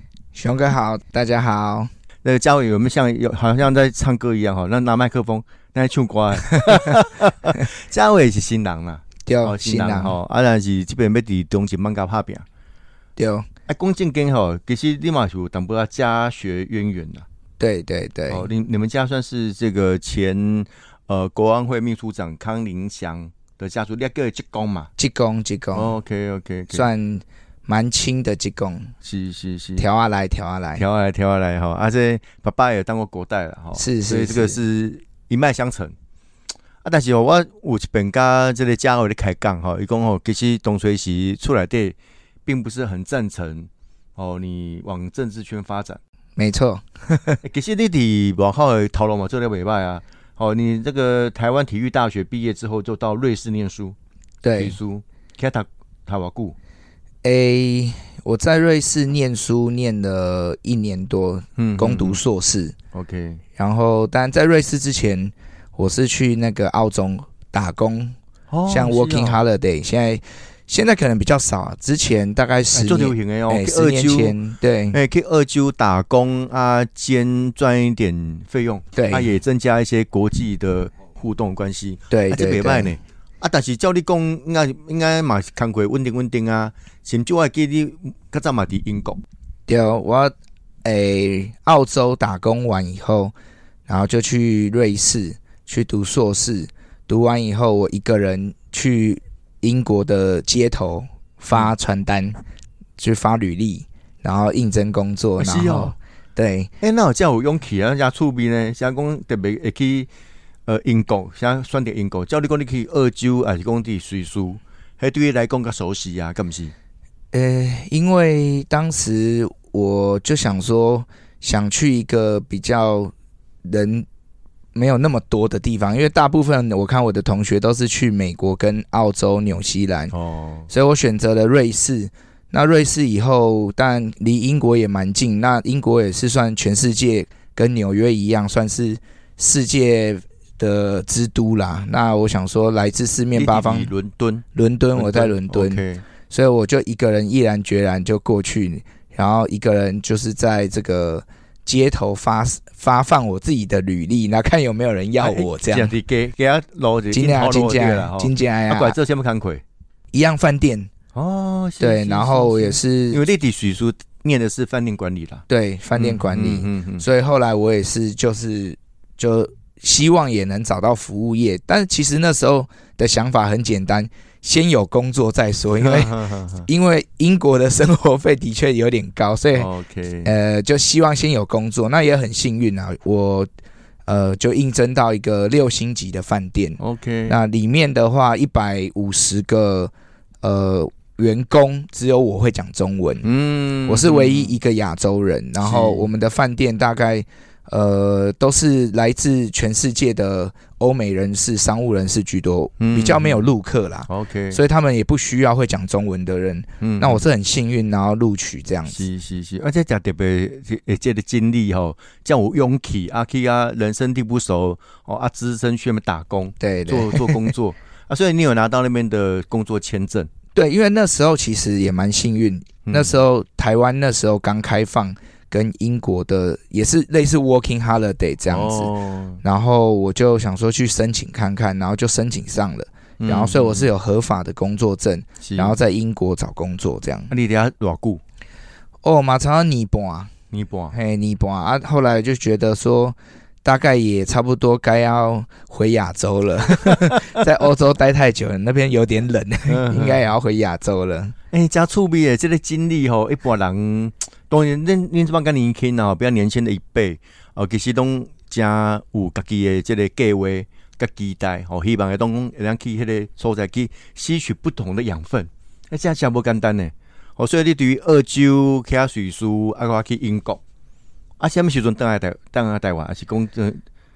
雄哥好，大家好。那个嘉伟有没有像有好像在唱歌一样哈？那拿麦克风，那唱歌。嘉伟是新郎啦，对，新郎吼，啊，但是这边要伫中景万家拍拼，对。啊，龚正根吼，其实立马有淡薄仔家学渊源呐。对对对，哦，你你们家算是这个前呃国安会秘书长康林祥的家族，两个职工嘛？职工职工，OK OK，算蛮亲的职工。是是是，调下来调下来调下来调下来哈，而且爸爸也当过国代了哈。是是，所以这个是一脉相承。啊，但是我有一本家这个家伙的开讲哈，伊讲吼，其实东吹西出来的。并不是很赞成哦，你往政治圈发展，没错。其实你伫往后讨论嘛，做了尾拜啊。哦，你这个台湾体育大学毕业之后，就到瑞士念书，对，书。开塔塔瓦固。诶，我在瑞士念书念了一年多，嗯，攻读硕士。OK。然后，但在瑞士之前，我是去那个澳洲打工，像 Working Holiday，现在。现在可能比较少，之前大概十年，哎，十年前，对，哎，可以二九打工啊，兼赚一点费用，对，它也增加一些国际的互动关系，对这别卖。呢，啊，但是照你讲，应该应该嘛，工作稳定稳定啊。甚至我记你较早嘛伫英国，对，我诶，澳洲打工完以后，然后就去瑞士去读硕士，读完以后，我一个人去。英国的街头发传单，去发履历，然后应征工作，然后对，哎，那我叫我勇气啊，加厝边呢，像讲特别会去呃英国，像选择英国，叫你讲你去澳洲还是讲伫瑞士，还对于来讲较熟悉啊，咁是？呃，因为当时我就想说，想去一个比较人。没有那么多的地方，因为大部分我看我的同学都是去美国、跟澳洲、纽西兰，哦，所以我选择了瑞士。那瑞士以后，但离英国也蛮近。那英国也是算全世界跟纽约一样，算是世界的之都啦。那我想说，来自四面八方，伦敦，伦敦，我在伦敦，所以我就一个人毅然决然就过去，然后一个人就是在这个。街头发发放我自己的履历，那看有没有人要我这样。给给他攞金金金价金价呀。啊，怪这先不看亏。一样饭店哦，对，然后也是因为弟弟许叔念的是饭店管理啦，对，饭店管理，嗯嗯，所以后来我也是就是就希望也能找到服务业，但是其实那时候的想法很简单。先有工作再说，因为 因为英国的生活费的确有点高，所以呃，就希望先有工作。那也很幸运啊，我呃就应征到一个六星级的饭店。OK，那里面的话一百五十个呃员工，只有我会讲中文。嗯，我是唯一一个亚洲人。然后我们的饭店大概。呃，都是来自全世界的欧美人士、商务人士居多，比较没有陆客啦。OK，所以他们也不需要会讲中文的人。嗯，那我是很幸运，然后录取这样子。是是是，而且讲特别这的经历吼，叫我勇气阿 K 啊，人生地不熟哦，啊，资深去那边打工，对，做做工作 啊，所以你有拿到那边的工作签证？对，因为那时候其实也蛮幸运，那时候台湾那时候刚开放。跟英国的也是类似 working holiday 这样子，然后我就想说去申请看看，然后就申请上了，然后所以我是有合法的工作证，然后在英国找工作这样。你底下多久？哦，马上要尼泊，尼泊，嘿，尼泊啊！后来就觉得说，大概也差不多该要回亚洲了，在欧洲待太久了，那边有点冷，应该也要回亚洲了。哎，加触笔的这个经历吼，一般人。当然，恁恁这帮较年轻啊，比较年轻的一辈，哦，其实拢真有家己的这个计划、甲期待，哦，希望会当会当去迄个所在去吸取不同的养分，那这样真无简单呢。哦，所以你对于澳洲、去啊瑞士，啊，我去英国，啊，什么时阵倒来台、登来台湾，还是讲这？